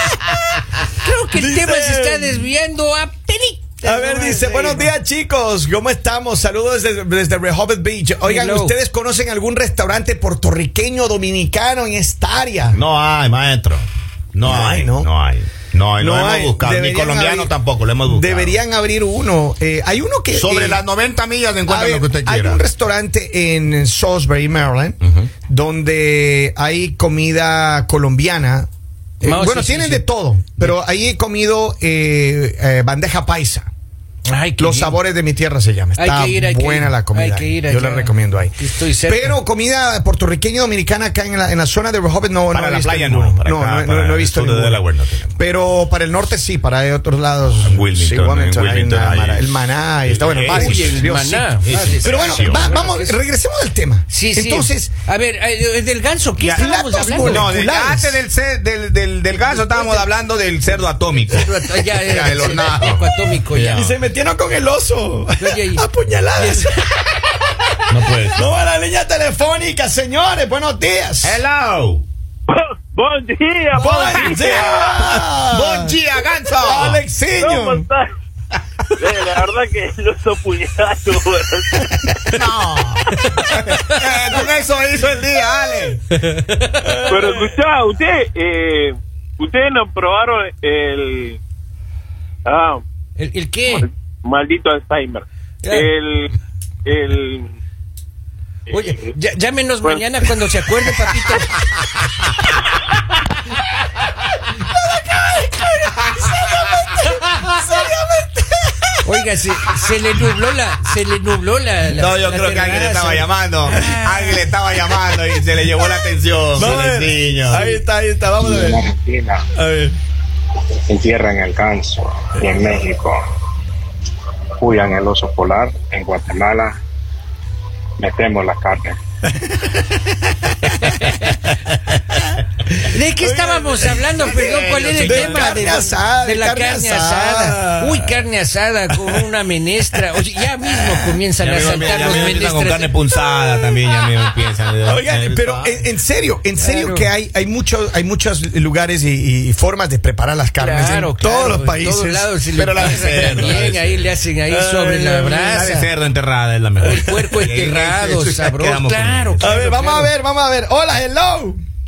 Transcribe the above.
creo que el tema se está desviando a penitas. A ver, nomás dice, ahí, buenos ¿no? días chicos, ¿cómo estamos? Saludos desde, desde Rehoboth Beach. Oigan, Hello. ¿ustedes conocen algún restaurante puertorriqueño dominicano en esta área? No hay, maestro. No, No hay, hay, ¿no? No hay. No hay, lo hemos hay. buscado. Ni Deberían colombiano abrir- tampoco, lo hemos buscado. Deberían abrir uno. Eh, hay uno que... Sobre eh, las 90 millas a encuentran ver, lo que usted hay quiera. un restaurante en Salisbury, Maryland, Ujú. donde hay comida colombiana. Eh, Mao, bueno, Oh, sí, sí, tienen sí. de todo, pero ahí he comido eh, eh, bandeja paisa. Ay, qué Los bien. sabores de mi tierra se llama. Hay Está que ir, hay que buena ir. la comida. Hay que ir Yo la allá. recomiendo ahí. Estoy cerca. Pero comida puertorriqueña y dominicana acá en la, en la zona de Rehoboth no, Para no he la visto playa ninguno. no, para no, acá, no, no- para no he el visto sur de ninguno. Delaware no tenemos. Pero para el norte sí, para otros lados. En Wilmington, sí, en hay Wilmington una hay- mara- el maná. y está bueno. Uy, varios. Uy, el Dios, sí. maná. sí. Ah, sí, Pero bueno, Sí, va- hombre. vamos, regresemos al tema. Sí, sí. Entonces, a ver, eh, del ganso, ¿qué Ya. estábamos Platos hablando? No, No, de- del, antes antes del del, del, ganso estábamos hablando del cerdo atómico. Ah, ya, eh, el hornado. acuatómico, ya. y se metieron con el oso. Oye, y- Apuñaladas. No puede No a la línea telefónica, señores. Buenos días. Hello. Bom dia, Buen día. Buen día, ganso. ¿Cómo Alexiño. estás? Eh, la verdad que el oso puñetazo, güey. No. pues, Eh, con eso hizo el día, Ale. Pero escuchá, usted, eh, ustedes no probaron el... Ah, ¿El, el qué? maldito Alzheimer. El... El... Oye, ya- llámenos Bueno. mañana cuando se acuerde, papito. Oiga, se, se le nubló la, se le nubló la. la- No, yo la creo que alguien le terraza. estaba llamando. Alguien le estaba llamando y se le llevó la atención. Vamos a ver. pobrecillo. Ahí está, ahí está, vamos a en ver. Argentina A ver. entierran el ganso y en México cuidan el oso polar, en Guatemala metemos la carne. ¿De qué estábamos hablando? Perdón, ¿cuál era el de tema? carne de, asada, de la carne carne, asada. asada. Uy, carne asada con una menestra. Oye, ya mismo comienzan Ya a mismo- saltar ya los mismo empiezan menestras. con carne punzada también, ya me empiezan. Oigan, pero eh, en, en serio, en serio Claro. que hay, hay muchos, hay muchos lugares y, y formas de preparar las carnes Claro, en claro, todos los en países. Ah, todos lados, si le pero la pasa de cerdo, también, la de ahí le hacen ahí sobre la La de brasa. cerdo enterrada es la mejor. El puerco enterrado, Eso ya sabroso. quedamos con Claro, eso. cerdo. A ver, claro, vamos a claro. ver, vamos a ver. Hola, hello.